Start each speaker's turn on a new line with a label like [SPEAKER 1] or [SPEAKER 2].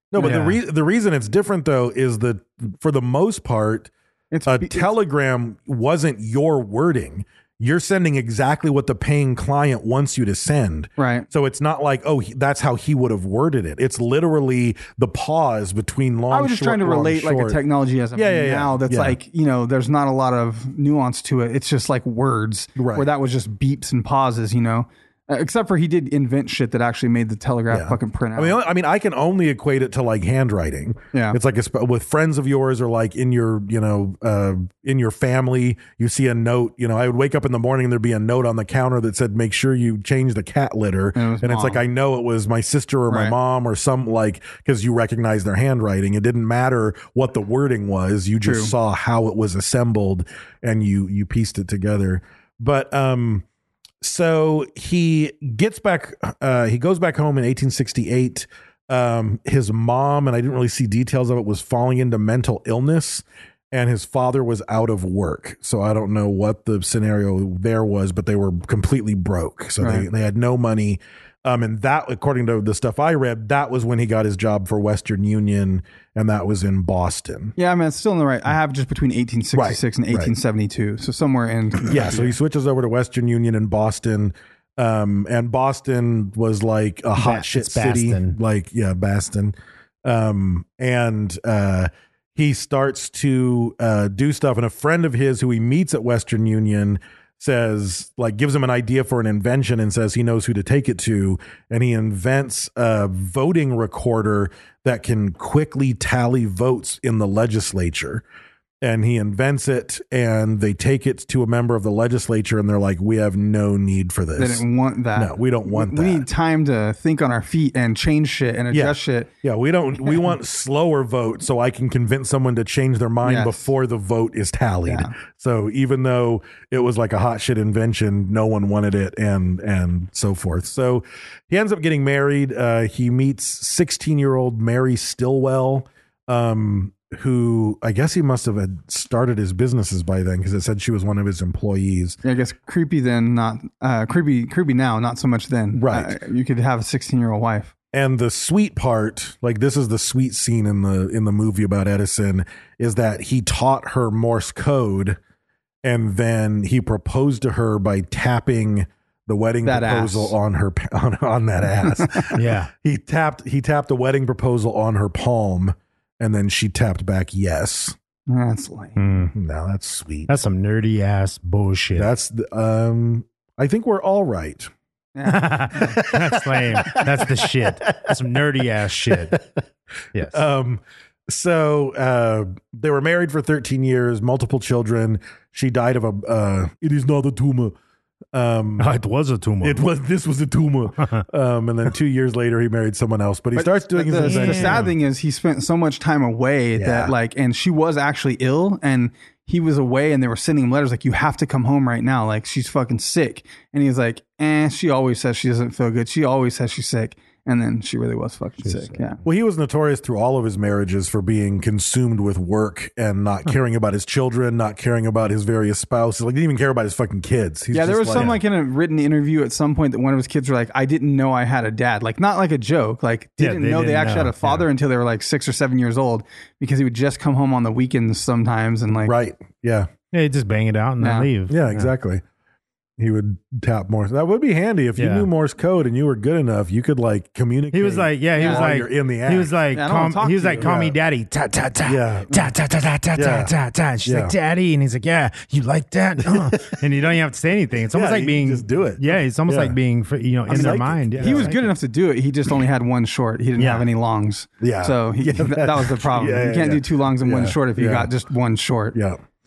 [SPEAKER 1] no, but the
[SPEAKER 2] Yeah.
[SPEAKER 1] re- the reason it's different though is that for the most part,
[SPEAKER 3] It's
[SPEAKER 1] a
[SPEAKER 3] be- it's-
[SPEAKER 1] telegram wasn't your wording. You're sending exactly what the paying client wants you to send.
[SPEAKER 3] Right.
[SPEAKER 1] So it's not like, oh, he- that's how he would have worded it. It's literally the pause between long.
[SPEAKER 3] I was just
[SPEAKER 1] short,
[SPEAKER 3] trying to
[SPEAKER 1] long,
[SPEAKER 3] relate like
[SPEAKER 1] short.
[SPEAKER 3] a technology as of
[SPEAKER 1] Yeah, yeah, yeah.
[SPEAKER 3] now that's
[SPEAKER 1] Yeah.
[SPEAKER 3] like, you know, there's not a lot of nuance to it. It's just like words
[SPEAKER 1] Right.
[SPEAKER 3] where that was just beeps and pauses, you know, Uh, except for he did invent shit that actually made the telegraph
[SPEAKER 1] Yeah.
[SPEAKER 3] fucking print out.
[SPEAKER 1] I mean, I mean, I can only equate it to like handwriting.
[SPEAKER 3] Yeah.
[SPEAKER 1] it's like a sp- with friends of yours or like in your, you know, uh, in your family, you see a note. You know, I would wake up in the morning and there'd be a note on the counter that said, "Make sure you change the cat litter."
[SPEAKER 3] And it was
[SPEAKER 1] And it's
[SPEAKER 3] mom.
[SPEAKER 1] like I know it was my sister or my
[SPEAKER 3] Right.
[SPEAKER 1] mom or some like because you recognize their handwriting. It didn't matter what the wording was; you just
[SPEAKER 3] True.
[SPEAKER 1] saw how it was assembled and you you pieced it together. But um so he gets back uh he goes back home in 1868 um his mom and i didn't really see details of it was falling into mental illness and his father was out of work so i don't know what the scenario there was but they were completely broke so they,
[SPEAKER 3] Right.
[SPEAKER 1] they had no money um and that according to the stuff i read that was when he got his job for western union and that was in boston
[SPEAKER 3] yeah, I mean, it's still in the right. I have just between 1866
[SPEAKER 1] Right,
[SPEAKER 3] and
[SPEAKER 1] right.
[SPEAKER 3] 1872. So somewhere in.
[SPEAKER 1] yeah so he switches over to western union in boston um and boston was like a hot
[SPEAKER 2] Ba-
[SPEAKER 1] shit
[SPEAKER 2] it's
[SPEAKER 1] city
[SPEAKER 2] Baston.
[SPEAKER 1] like yeah baston um and uh he starts to uh do stuff and a friend of his who he meets at western union says like gives him an idea for an invention and says he knows who to take it to and he invents a voting recorder that can quickly tally votes in the legislature and he invents it and they take it to a member of the legislature and they're like we have no need for
[SPEAKER 3] They
[SPEAKER 1] this
[SPEAKER 3] didn't want that.
[SPEAKER 1] No, we don't want
[SPEAKER 3] we, We
[SPEAKER 1] that.
[SPEAKER 3] need time to think on our feet and change shit and
[SPEAKER 1] Yeah.
[SPEAKER 3] adjust shit.
[SPEAKER 1] yeah we don't we want slower vote so i can convince someone to change their mind
[SPEAKER 3] Yes.
[SPEAKER 1] before the vote is tallied
[SPEAKER 3] Yeah.
[SPEAKER 1] so even though it was like a hot shit invention no one wanted it and and so forth so he ends up getting married uh he meets 16 year old mary stillwell um who i guess he must have had started his businesses by then because it said she was one of his employees
[SPEAKER 3] Yeah, I guess creepy then, not uh, creepy, creepy now, not so much then.
[SPEAKER 1] Right.
[SPEAKER 3] Uh, you could have a 16 year old wife.
[SPEAKER 1] and the sweet part like this is the sweet scene in the in the movie about edison is that he taught her morse code and then he proposed to her by tapping the wedding
[SPEAKER 3] That
[SPEAKER 1] proposal
[SPEAKER 3] ass.
[SPEAKER 1] on her pa- on, on that ass.
[SPEAKER 2] Yeah.
[SPEAKER 1] he tapped he tapped a wedding proposal on her palm, and then she tapped back yes.
[SPEAKER 3] That's lame.
[SPEAKER 1] Now that's sweet.
[SPEAKER 2] That's some nerdy ass bullshit.
[SPEAKER 1] That's the, um. I think we're all right.
[SPEAKER 2] That's lame. That's the shit. That's some nerdy ass shit. Yes.
[SPEAKER 1] Um, so uh, they were married for 13 years, multiple children. She died of a. Uh, it is not a tumor. Um,
[SPEAKER 2] it was a tumor.
[SPEAKER 1] it was. This was a tumor. Um, and then two years later, he married someone else. But he starts doing
[SPEAKER 3] the,
[SPEAKER 1] this.
[SPEAKER 3] the sad thing is he spent so much time away that
[SPEAKER 1] Yeah.
[SPEAKER 3] like and she was actually ill and he was away and they were sending him letters like you have to come home right now like she's fucking sick and he's like eh she always says she doesn't feel good she always says she's sick and then she really was fucking sick. yeah
[SPEAKER 1] Well, he was notorious through all of his marriages for being consumed with work and not caring about his children, not caring about his various spouses. Like, didn't even care about his fucking kids. He's
[SPEAKER 3] yeah, there
[SPEAKER 1] just
[SPEAKER 3] was some like in a written interview at some point that one of his kids were like, "I didn't know I had a dad." Like, not like a joke. Like,
[SPEAKER 2] Yeah,
[SPEAKER 3] didn't
[SPEAKER 2] they
[SPEAKER 3] know they
[SPEAKER 2] didn't
[SPEAKER 3] actually had
[SPEAKER 2] know.
[SPEAKER 3] a father
[SPEAKER 2] Yeah.
[SPEAKER 3] until they were like six or seven years old because he would just come home on the weekends sometimes and like
[SPEAKER 1] right. Yeah.
[SPEAKER 2] Yeah, you just bang it out and
[SPEAKER 3] Yeah.
[SPEAKER 2] then leave.
[SPEAKER 1] Yeah, exactly. He would tap Morse. That would be handy if you
[SPEAKER 2] Yeah.
[SPEAKER 1] knew Morse code and you were good enough. You could like communicate.
[SPEAKER 2] He was like, yeah, he was
[SPEAKER 1] while
[SPEAKER 2] like,
[SPEAKER 1] you're in the act.
[SPEAKER 2] he was like,
[SPEAKER 3] Yeah, I don't wanna
[SPEAKER 2] call,
[SPEAKER 3] talk
[SPEAKER 2] he was
[SPEAKER 3] to
[SPEAKER 2] like,
[SPEAKER 3] you.
[SPEAKER 2] call me
[SPEAKER 1] Yeah.
[SPEAKER 2] daddy, ta ta ta,
[SPEAKER 1] Yeah.
[SPEAKER 2] ta ta ta ta ta ta
[SPEAKER 1] Yeah.
[SPEAKER 2] ta ta. And She's
[SPEAKER 1] Yeah.
[SPEAKER 2] like, daddy, and he's like, yeah, you like that, Uh." and you don't even have to say anything. It's almost
[SPEAKER 1] Yeah,
[SPEAKER 2] like
[SPEAKER 1] you
[SPEAKER 2] being
[SPEAKER 1] just do it.
[SPEAKER 2] Yeah, it's almost
[SPEAKER 1] Yeah.
[SPEAKER 2] like being, fr- you know, in
[SPEAKER 1] mean,
[SPEAKER 2] their
[SPEAKER 1] like,
[SPEAKER 2] mind.
[SPEAKER 1] he
[SPEAKER 2] Yeah.
[SPEAKER 3] He was good enough to do it. He just only had one short. He didn't
[SPEAKER 2] Yeah.
[SPEAKER 3] have any longs.
[SPEAKER 1] Yeah.
[SPEAKER 3] So he,
[SPEAKER 1] Yeah,
[SPEAKER 3] that,
[SPEAKER 1] that's-
[SPEAKER 3] that was the problem.
[SPEAKER 1] yeah,
[SPEAKER 3] you
[SPEAKER 1] yeah,
[SPEAKER 3] can't
[SPEAKER 1] yeah.
[SPEAKER 3] do two longs and one
[SPEAKER 1] Yeah,
[SPEAKER 3] short if you
[SPEAKER 1] yeah.
[SPEAKER 3] got just one short.
[SPEAKER 1] yeah,